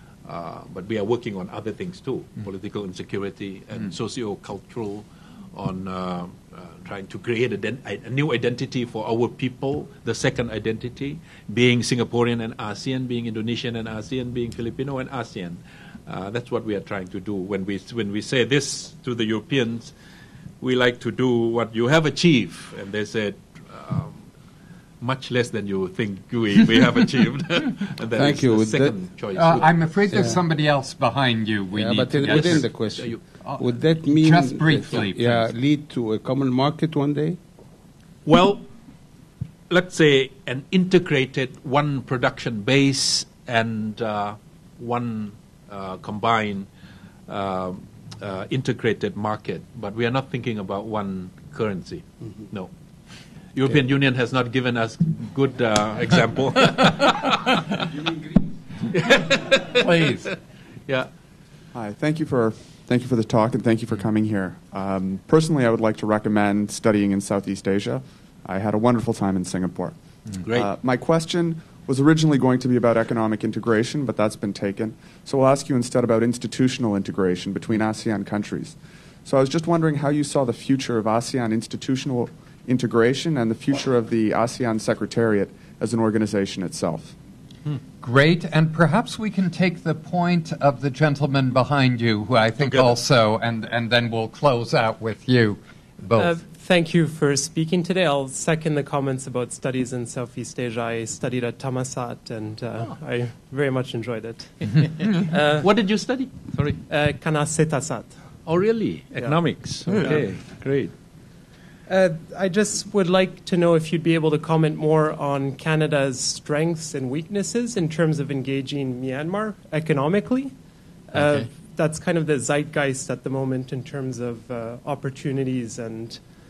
Uh, but we are working on other things too political insecurity and socio cultural, on uh, trying to create a, den- a new identity for our people, the second identity being Singaporean and ASEAN, being Indonesian and ASEAN, being Filipino and ASEAN. Uh, that's what we are trying to do. When we, when we say this to the Europeans, we like to do what you have achieved. And they said, um, much less than you think we, we have achieved. and that Thank is you. The second that- choice. Uh, I'm afraid there's Yeah. somebody else behind you. We yeah, need but to in- get within the question, you- would that mean Just briefly, yeah, please. lead to a common market one day? Well, let's say an integrated one production base and uh, one uh, combined uh, uh, integrated market, but we are not thinking about one currency. No. European Union has not given us good uh, example. Please. yeah. Hi, thank you for thank you for the talk and thank you for coming here. Um, personally, I would like to recommend studying in Southeast Asia. I had a wonderful time in Singapore. Great. Uh, my question was originally going to be about economic integration, but that's been taken. So I'll ask you instead about institutional integration between ASEAN countries. So I was just wondering how you saw the future of ASEAN institutional integration and the future of the ASEAN Secretariat as an organization itself. Great, and perhaps we can take the point of the gentleman behind you, who I think Together. also, and, and then we'll close out with you both. Uh, thank you for speaking today. I'll second the comments about studies in Southeast Asia. I studied at Thammasat and uh, I very much enjoyed it. uh, what did you study? Sorry. uh, Kasetsart. Oh, really? Economics. Okay, great. Uh, I just would like to know if you'd be able to comment more on Canada's strengths and weaknesses in terms of engaging Myanmar economically. Uh, that's kind of the zeitgeist at the moment in terms of uh, opportunities and